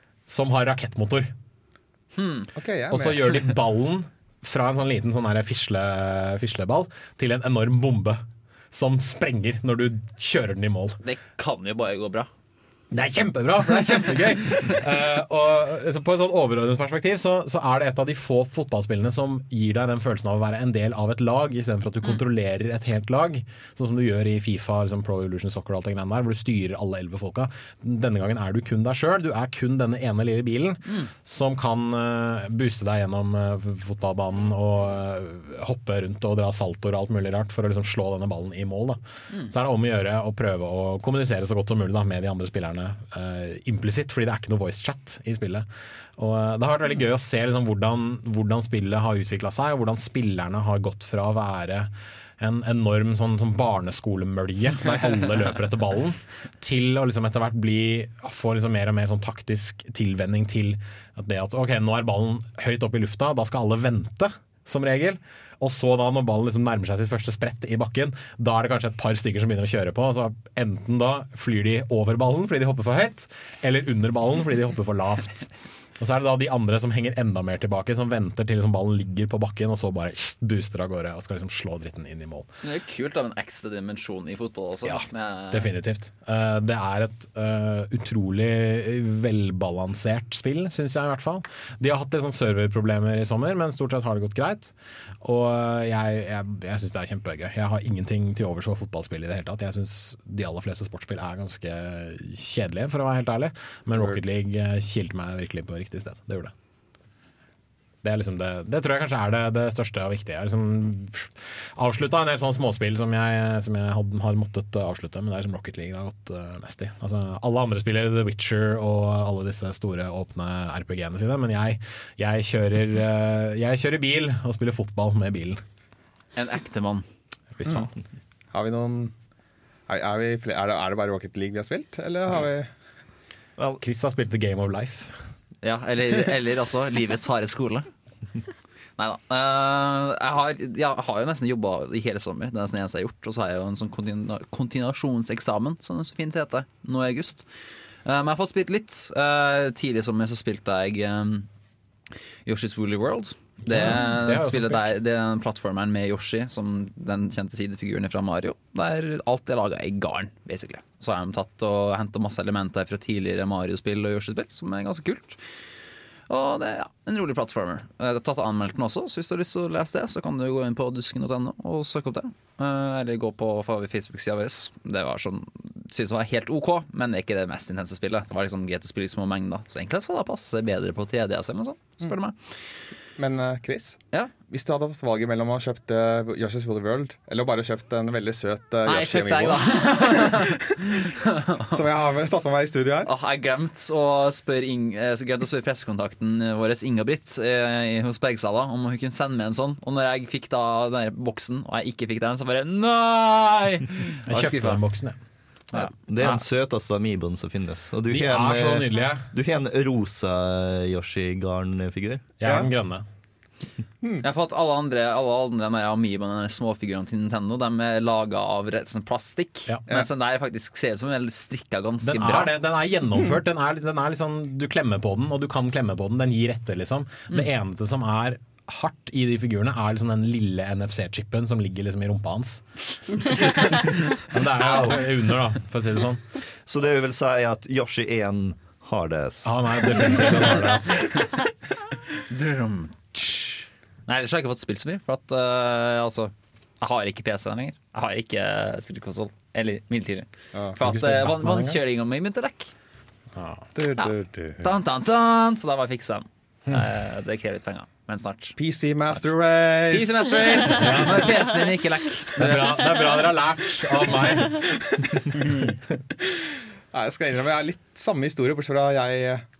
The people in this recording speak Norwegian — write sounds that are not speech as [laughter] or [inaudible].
som har rakettmotor. Hmm. er Og så gjør de ballen fra en sånn liten sånn fisle, fisleball til en enorm bombe. Som sprenger når du kjører den i mål. Det kan jo bare gå bra. Det er kjempebra, for det er kjempegøy. uh, [laughs] og altså, På et sånn overordnet perspektiv så, så er det et av de få fotballspillene som gir deg den følelsen av å være en del av et lag, istedenfor at du kontrollerer et helt lag. Sånn som du gjør i Fifa, liksom Pro Evolution Soccer og alt det greiene der, hvor du styrer alle elleve folka. Denne gangen er du kun deg sjøl. Du er kun denne ene lille bilen som kan uh, booste deg gjennom uh, fotballbanen og hoppe rundt og dra saltoer og alt mulig rart for å liksom slå denne ballen i mål. Da. Så er det om å gjøre å prøve å kommunisere så godt som mulig da, med de andre spillerne uh, implisitt, fordi det er ikke noe voice chat i spillet. Og uh, Det har vært veldig gøy å se liksom, hvordan, hvordan spillet har utvikla seg, og hvordan spillerne har gått fra å være en enorm sånn, sånn barneskolemølje [laughs] der alle løper etter ballen, til å liksom etter hvert bli, få liksom mer og mer sånn taktisk tilvenning til at det at ok, nå er ballen høyt oppe i lufta, da skal alle vente, som regel. Og så da når ballen liksom nærmer seg sitt første sprett i bakken, da er det kanskje et par stykker som begynner å kjøre på. Så enten da flyr de over ballen fordi de hopper for høyt, eller under ballen fordi de hopper for lavt. Og så er det da de andre som henger enda mer tilbake, som venter til liksom ballen ligger på bakken, og så bare booster av gårde og skal liksom slå dritten inn i mål. Men det er kult av en ekstra dimensjon i fotball også. Ja, med, Definitivt. Eh, det er et eh, utrolig velbalansert spill, syns jeg i hvert fall. De har hatt litt sånn serverproblemer i sommer, men stort sett har det gått greit. Og jeg, jeg, jeg syns det er kjempegøy. Jeg har ingenting til overs for fotballspill i det hele tatt. Jeg syns de aller fleste sportsspill er ganske kjedelige, for å være helt ærlig. Men Rocket League eh, kilte meg virkelig på riktig sted. Det gjorde det. Det, er liksom det, det tror jeg kanskje er det, det største og viktige. Jeg liksom avslutta en del sånne småspill som jeg, som jeg had, har måttet avslutte, men det er som Rocket League det har gått uh, mest i. Altså, alle andre spiller The Witcher og alle disse store åpne RPG-ene sine, men jeg, jeg, kjører, uh, jeg kjører bil og spiller fotball med bilen. En ekte mann. Visst faen. Har vi noen er, er, vi flere, er, det, er det bare Rocket League vi har spilt, eller har vi Chris har spilt The Game of Life. Ja, eller, eller altså livets harde skole. Nei da. jeg, har, jeg har jo nesten jobba i hele sommer. Det er nesten det eneste jeg har gjort. Og så har jeg jo en sånn kontina kontinuasjonseksamen, som det så fint heter, nå i august. Uh, men jeg har fått spilt litt. Uh, tidlig i sommer så spilte jeg um, Yoshi's Woolly World. Det, Ja, det der, det er plattformeren med Yoshi, som den kjente sidefiguren fra Mario. Der alt er laga i garn, basically. Så har de tatt og henta masse elementer fra tidligere Mario-spill og Yoshi-spill, som er ganske kult. Og det er ja, en rolig plattformer. Jeg har tatt anmeldt den også, så hvis du har lyst til å lese det, så kan du gå inn på dusken.no og søke opp det. Eh, Eller gå på Facebook-sida vår. Det var sånn Synes det var helt OK, men det er ikke det mest intense spillet. Det var liksom greit å spille i små mengder. Så egentlig så det passer det bedre på 3DS eller noe sånt, spør du meg. Men eh, Chris, Ja. hvis du hadde fått valget mellom å ha kjøpt uh, Yoshi's Woolly World eller bare kjøpt en veldig søt uh, Nei, Yoshi deg, da. [laughs] som jeg har tatt med meg i studio her Oh, jeg glemte å spørre, spør, eh, spørre pressekontakten vår Inga-Britt eh, hos Bergsala om hun kunne sende med en sånn. Og når jeg fikk da den boksen, og jeg ikke fikk den, så bare Nei! Jeg kjøpte den boksen, jeg. Ja. det er den søteste amiboen som finnes. Og du De har er så en, nydelige. du har en rosa Yoshi-garnfigur. Jeg er den grønne. Jeg har fått alle andre, alle andre med Amiiboene, de småfigurene til Nintendo, de er laga av sånn plastikk. Ja. Mens den der faktisk ser ut som den er strikka ganske Den bra. det, den er gjennomført. Den er, den er sånn, du klemmer på den, og du kan klemme på den. Den gir etter, liksom. Det eneste som er hardt i de figurene, er liksom den lille NFC-chipen som ligger liksom i rumpa hans. [laughs] Men det er altså under, da, for å si det sånn. Så det vil si at Yoshi er en hardass? Han er definitivt en hardass. [laughs] Drum. Nei, ellers har jeg ikke fått spilt så mye. For at uh, altså Jeg har ikke PC lenger. Jeg har ikke uh, spilt konsoll. Eller midlertidig. Ja. For at uh, engang? vannkjølinga mi begynte å lekke. så da var jeg fiksa den. Uh, det krever litt penger, men snart. PC Master Race PC Master Race! PC-en din ikke lekk. Det bra, det er bra dere har lært av meg. [laughs] Jeg skal innrømme jeg har litt samme historie, bortsett fra jeg